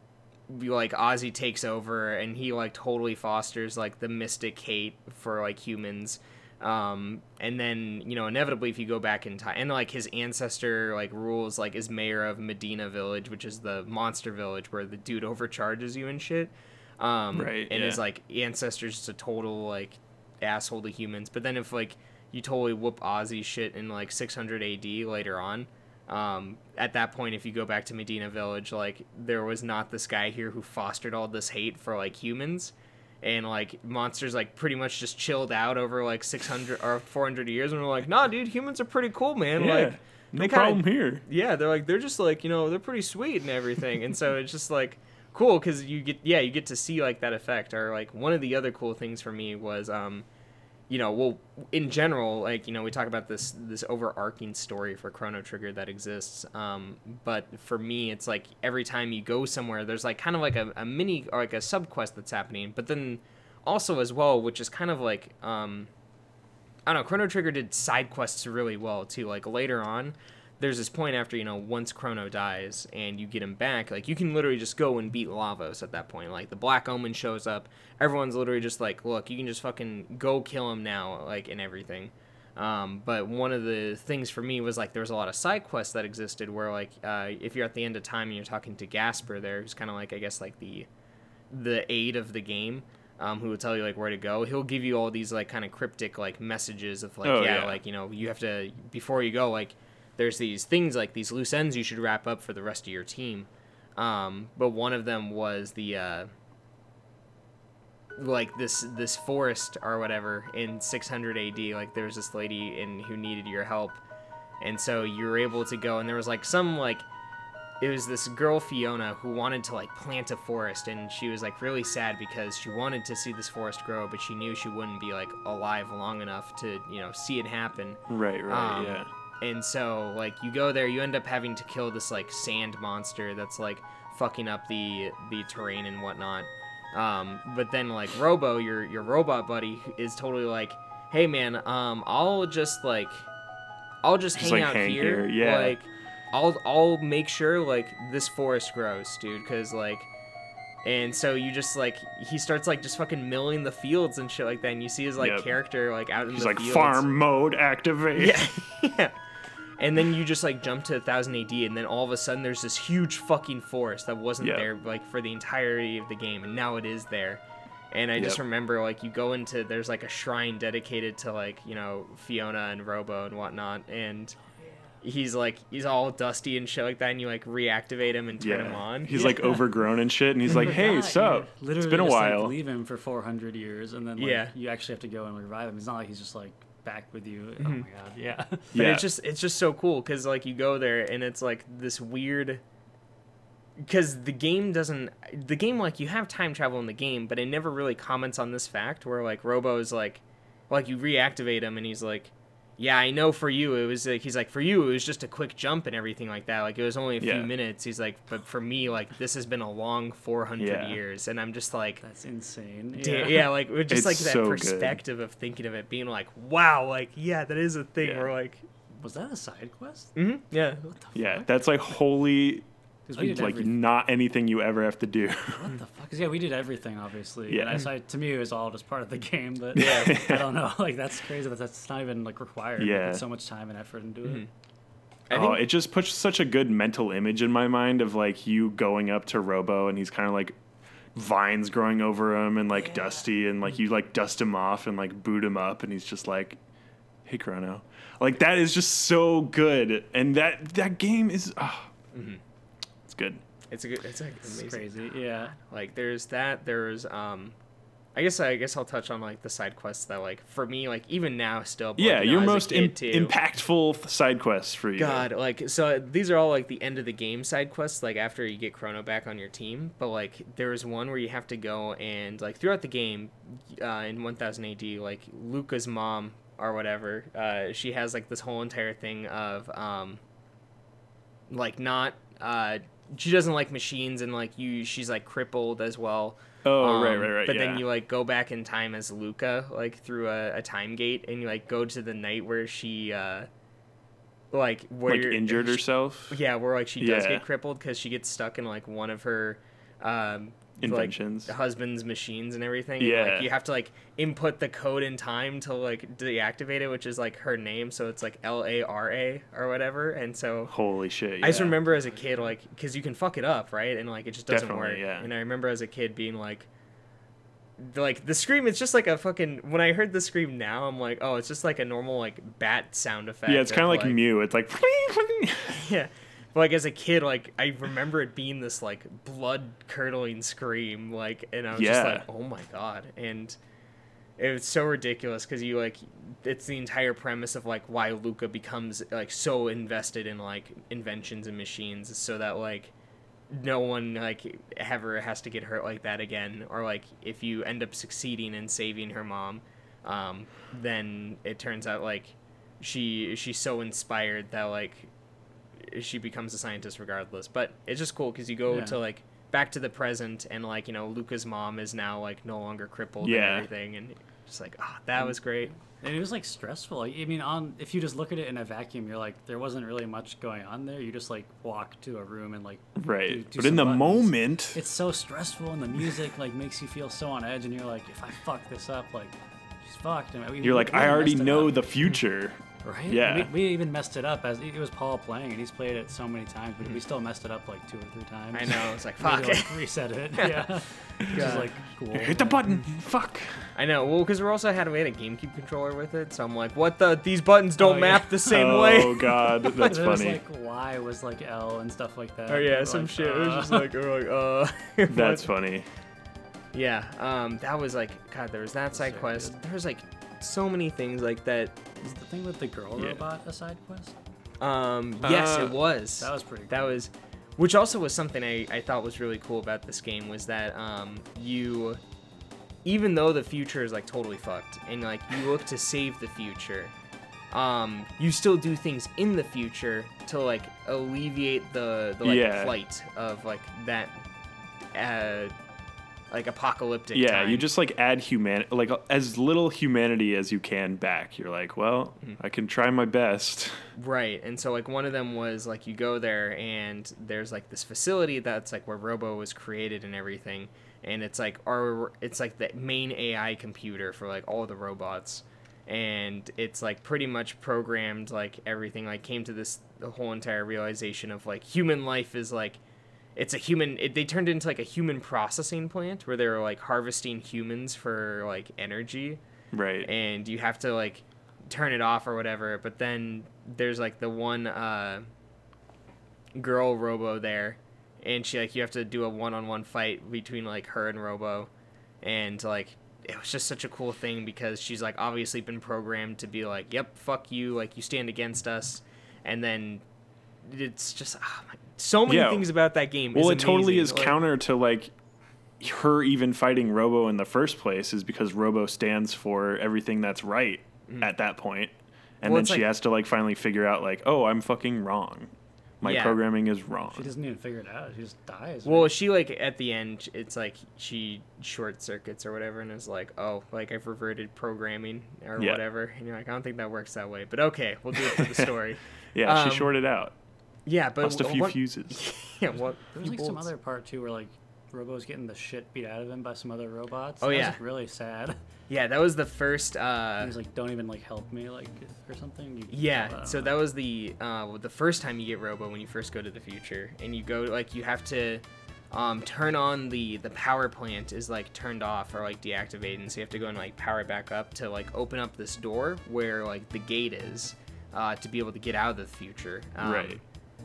like Ozzie takes over, and he like totally fosters like the mystic hate for like humans. Um, and then you know, inevitably, if you go back in time, and like his ancestor like rules like is mayor of Medina Village, which is the monster village where the dude overcharges you and shit. Um, Right, And his like ancestors just a total like asshole to humans. But then if like you totally whoop Ozzie shit in like 600 AD later on, um, at that point, if you go back to Medina Village, like there was not this guy here who fostered all this hate for like humans, and like monsters like pretty much just chilled out over like 600 or 400 years, and we're like, nah, dude, humans are pretty cool, man. yeah. Like, no they kinda- problem here. yeah, they're like they're just like you know they're pretty sweet and everything, and so it's just like cool because you get yeah you get to see like that effect. Or like one of the other cool things for me was um, you know well in general like you know we talk about this this overarching story for Chrono Trigger that exists, um, but for me it's like every time you go somewhere there's like kind of like a, a mini or like a sub quest that's happening, but then also as well which is kind of like um I don't know, Chrono Trigger did side quests really well too. Like later on, there's this point after, you know, once Chrono dies and you get him back, like you can literally just go and beat Lavos at that point. Like the Black Omen shows up, everyone's literally just like, look, you can just fucking go kill him now, like and everything. Um, but one of the things for me was like there was a lot of side quests that existed where like uh, if you're at the end of time and you're talking to Gaspar there, who's kind of like I guess like the the aid of the game. Um, who will tell you like where to go? He'll give you all these like kind of cryptic like messages of like Oh, yeah, yeah. like you know you have to before you go like there's these things like these loose ends you should wrap up for the rest of your team. Um, but one of them was the uh, like this this forest or whatever in 600 AD. Like there was this lady in who needed your help, and so you were able to go. And there was like some like it was this girl Fiona who wanted to like plant a forest, and she was like really sad because she wanted to see this forest grow, but she knew she wouldn't be like alive long enough to you know see it happen. Right, right, Um, yeah. And so, like, you go there, you end up having to kill this like sand monster that's like fucking up the the terrain and whatnot. Um, but then like Robo, your your robot buddy, is totally like, hey man, um, I'll just like, I'll just, Just, hang like, out hang here, here, yeah. like, I'll I'll make sure like this forest grows, dude, because like. And so you just like he starts like just fucking milling the fields and shit like that, and you see his like Yep. character like out in He's the like fields. farm mode activate. Yeah. yeah. And then you just like jump to 1000 AD, and then all of a sudden there's this huge fucking forest that wasn't Yeah. there like for the entirety of the game, and now it is there. And I just remember like you go into there's like a shrine dedicated to like you know Fiona and Robo and whatnot, and he's like he's all dusty and shit like that, and you like reactivate him and turn him Yeah. on. He's like overgrown and shit, and he's oh like, "Hey, Yeah, sup? literally It's been a just, like, while." leave him for 400 years, and then like, Yeah. you actually have to go and revive him. It's not like he's just like back with you. Oh Mm-hmm. my god, yeah. But Yeah. it's just it's just so cool because like you go there and it's like this weird because the game doesn't the game like you have time travel in the game but it never really comments on this fact where like robo is like like you reactivate him and he's like yeah i know for you it was like he's like for you it was just a quick jump and everything like that like it was only a few minutes he's like but for me like this has been a long 400 Yeah. years and i'm just like That's insane. yeah, yeah like with just It's like that so good. perspective of thinking of it being like wow like yeah that is a thing Yeah. where like Was that a side quest? mhm, yeah What the Yeah, fuck? that's like wholly 'Cause we did like everything. not anything you ever have to do. What the fuck? 'Cause, yeah, we did everything obviously. Yeah. And I, so I- to me, it was all just part of the game. But Yeah. I don't know. Like that's crazy. That that's not even like required. Yeah. put so much time and effort into it. Mhm. I oh, think- it just puts such a good mental image in my mind of like you going up to Robo and he's kind of like vines growing over him and like dusty and like you like dust him off and like boot him up and he's just like, "Hey, Chrono," like that is just so good and that that game is, oh, it's good. It's a good. It's like It's amazing. crazy. Yeah. Like there's that. There's um, I guess I guess I'll touch on like the side quests that like for me like even now still. Yeah, like, you know, your most im- impactful side quests for you. God, like so these are all like the end of the game side quests, like after you get Chrono back on your team. But like there is one where you have to go and like throughout the game, uh, in 1000 AD, like Lucca's mom or whatever, uh, she has like this whole entire thing of um, like not uh, she doesn't like machines and like you she's like crippled as well. Oh, right, Um, right, right. But yeah. then you like go back in time as Lucca, like through a, a time gate, and you like go to the night where she, uh, like where like injured she- herself. Yeah, where like she does Yeah. get crippled because she gets stuck in like one of her, um, Inventions. like husband's machines and everything. Yeah. like you have to like input the code in time to like deactivate it, which is like her name, so it's like L A R A or whatever, and so. Holy shit! I just remember as a kid, like, because you can fuck it up, right? And like, it just doesn't Definitely, work. yeah. And I remember as a kid being like, like the scream. It's just like a fucking. When I heard the scream now, I'm like, oh, it's just like a normal like bat sound effect. Yeah, it's kind of like, like Mew. It's like. yeah. But like as a kid, like I remember it being this like blood curdling scream, like, and I was just like, oh my god, and it was so ridiculous because you like, it's the entire premise of like why Lucca becomes like so invested in like inventions and machines, so that like no one like ever has to get hurt like that again, or like if you end up succeeding in saving her mom, um, then it turns out like she she's so inspired that like she becomes a scientist regardless. But it's just cool because you go Yeah. to like back to the present and like you know Lucca's mom is now like no longer crippled Yeah. and everything, and just like ah that was great. And it was like stressful. I mean, on if you just look at it in a vacuum, you're like, there wasn't really much going on there. You just like walk to a room and like right. do- do but in the buttons. moment, It's so stressful, and the music like makes you feel so on edge, and you're like, if I fuck this up, like she's fucked. And we- you're like, I already know up." the future. Right? Yeah. We, we even messed it up as it was Paul playing, and he's played it so many times, but we still messed it up like two or three times. I know. It's like We fuck. to, like, reset it. Yeah. Which is like cool. Hit the button. Fuck. I know. Well, because we also had we had a GameCube controller with it, so I'm like, what the? These buttons don't Oh, yeah. map the same oh way. Oh god, that's There was, funny. like Y was like L and stuff like that. Oh yeah, some like, shit. It was just uh, like, we're like, uh. that's what? funny. Yeah. Um, that was like, God, there was that side So quest. good. There was like so many things like that. Is the thing with the girl Yeah. robot a side quest? Um, yes, Uh, it was. That was pretty. That was, which also was something I, I thought was really cool about this game was that um, you, even though the future is like totally fucked and like you look to save the future, um, you still do things in the future to like alleviate the the like Yeah. plight of like that, uh, like apocalyptic. Yeah, time. you just like add human like as little humanity as you can back. You're like, well, Mm-hmm. I can try my best. Right. And so like one of them was like you go there and there's like this facility that's like where Robo was created and everything. And it's like our it's like the main AI computer for like all the robots. And it's like pretty much programmed like everything like came to this the whole entire realization of like human life is like it's a human it, they turned it into like a human processing plant where they were like harvesting humans for like energy. Right. and you have to like turn it off or whatever but then there's like the one uh girl robo there and she like you have to do a one-on-one fight between like her and robo. And like it was just such a cool thing because she's like obviously been programmed to be like yep fuck you like you stand against us. And then it's just oh my, so many Yeah. things about that game well, is it totally is Like- counter to like her even fighting Robo in the first place is because Robo stands for everything that's right at that point. And. Well, then she like- has to like finally figure out like, "Oh, I'm fucking wrong. My Yeah. programming is wrong." She doesn't even figure it out. She just dies. Well, right? she like at the end, it's like she short circuits or whatever, and is like, "Oh, like I've reverted programming or Yeah. whatever," and you're like, "I don't think that works that way," but okay, we'll do it for the story. Yeah, Um, she shorted out. Yeah, but Lost a few what, fuses. Yeah, what? there was like some other part too where like Robo's getting the shit beat out of him by some other robots. Oh, That was, yeah. like, really sad. Yeah, that was the first. uh He's like, "Don't even like help me, like or something." You, Yeah, don't so know. that was the uh, the first time you get Robo when you first go to the future, and you go like you have to um, turn on the the power plant is like turned off or like deactivated, and so you have to go and like power it back up to like open up this door where like the gate is uh, to be able to get out of the future. Um, Right.